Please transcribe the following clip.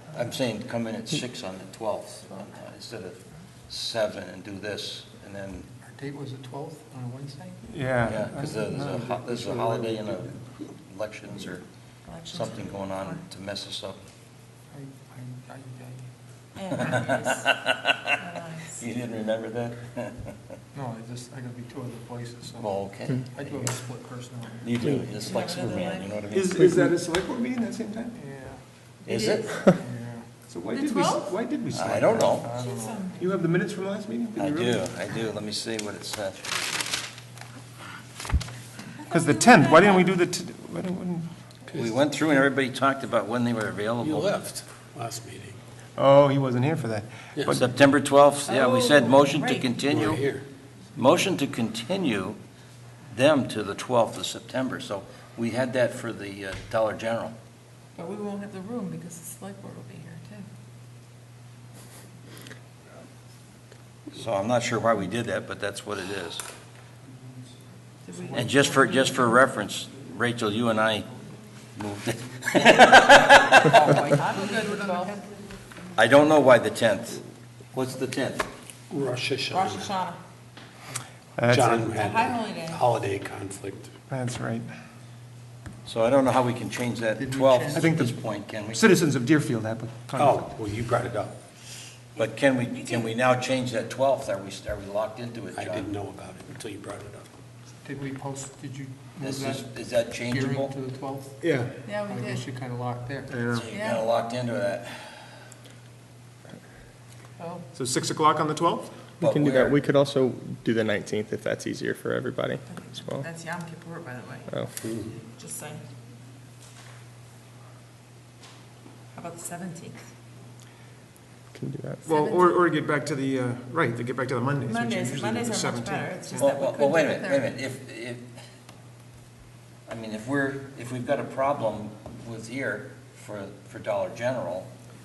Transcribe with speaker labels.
Speaker 1: I'm saying come in at six on the twelfth, instead of seven and do this, and then,
Speaker 2: Our date was the 12th on a Wednesday?
Speaker 1: yeah,
Speaker 3: Yeah.
Speaker 1: because there's a, ho- there's a holiday and a elections or
Speaker 4: Elections.
Speaker 1: something going on to mess us up.
Speaker 2: I, I, I, I-
Speaker 4: And holidays. Holidays.
Speaker 1: You didn't remember that?
Speaker 2: no, I just, I gotta be two other places, so
Speaker 1: Well, okay.
Speaker 5: Hmm.
Speaker 2: I do have a split personality.
Speaker 1: You do, it's like Superman, you know what I mean?
Speaker 3: Is, is that a select board meeting at the same time?
Speaker 2: Yeah,
Speaker 1: Is it?
Speaker 2: yeah.
Speaker 3: So why
Speaker 4: The
Speaker 3: did we,
Speaker 4: 12th?
Speaker 3: why did we select?
Speaker 1: I don't
Speaker 3: that?
Speaker 1: know.
Speaker 2: I don't
Speaker 4: She's,
Speaker 2: know.
Speaker 4: um,
Speaker 3: You have the minutes from last meeting? Did
Speaker 1: I
Speaker 3: you really?
Speaker 1: do, I do, let me see what it said.
Speaker 3: Because the 10th, why didn't we do the, t- why didn't- wouldn't-
Speaker 1: We went through and everybody talked about when they were available.
Speaker 6: You left last meeting.
Speaker 3: oh, he wasn't here for that.
Speaker 1: But September 12th, yeah, we said
Speaker 4: Oh,
Speaker 1: motion to
Speaker 4: right.
Speaker 6: You were
Speaker 1: continue,
Speaker 6: here.
Speaker 1: motion to continue them to the 12th of September. So we had that for the uh, Dollar General.
Speaker 4: But we won't have the room because the select board will be here too.
Speaker 1: So I'm not sure why we did that, but that's what it is.
Speaker 4: Did we-
Speaker 1: And just for, just for reference, Rachel, you and I moved it.
Speaker 4: Oh, I'm good with twelve.
Speaker 1: I don't know why the 10th. What's the 10th?
Speaker 6: Rosh
Speaker 4: Rosh
Speaker 6: Hashanah.
Speaker 4: Hashanah,
Speaker 3: That's it.
Speaker 6: John
Speaker 4: a high holy
Speaker 6: had
Speaker 4: day.
Speaker 6: a holiday conflict.
Speaker 3: That's right.
Speaker 1: So I don't know how we can change that
Speaker 2: Did we
Speaker 1: 12th
Speaker 2: change-
Speaker 3: I
Speaker 1: at
Speaker 3: think the-
Speaker 1: this point, can we?
Speaker 3: Citizens of Deerfield have a conflict.
Speaker 6: Oh, well, you brought it up.
Speaker 1: But can we, can we now change that 12th? Are we, are we locked into it,
Speaker 6: I
Speaker 1: John?
Speaker 6: didn't know about it until you brought it up.
Speaker 2: Did we post, did you move
Speaker 1: This is,
Speaker 2: that
Speaker 1: is that
Speaker 2: hearing
Speaker 1: changeable?
Speaker 2: to the 12th?
Speaker 3: Yeah.
Speaker 4: Yeah,
Speaker 2: I
Speaker 4: we
Speaker 2: guess
Speaker 4: did.
Speaker 2: you're kinda locked there.
Speaker 3: Yeah.
Speaker 1: So you're kind of locked into that.
Speaker 4: Oh,
Speaker 3: So 6 o'clock on the 12th?
Speaker 5: we
Speaker 1: But
Speaker 5: can do
Speaker 1: where-
Speaker 5: that. We could also do the 19th if that's easier for everybody as well.
Speaker 4: that's Yom Kippur, by the way,
Speaker 5: Oh,
Speaker 4: just saying. How about the seventeenth?
Speaker 5: can do that.
Speaker 3: Well, or, or get back to the, uh, right, to get back to the Mondays, which are
Speaker 4: Mondays,
Speaker 3: usually the
Speaker 4: Mondays are much
Speaker 3: 17th.
Speaker 4: better, it's just
Speaker 1: Well,
Speaker 4: that we
Speaker 1: well,
Speaker 4: could do
Speaker 1: well,
Speaker 4: it
Speaker 1: wait a minute, wait a
Speaker 4: there.
Speaker 1: minute, if, if, I mean, if we're, if we've got a problem with here for, for Dollar General,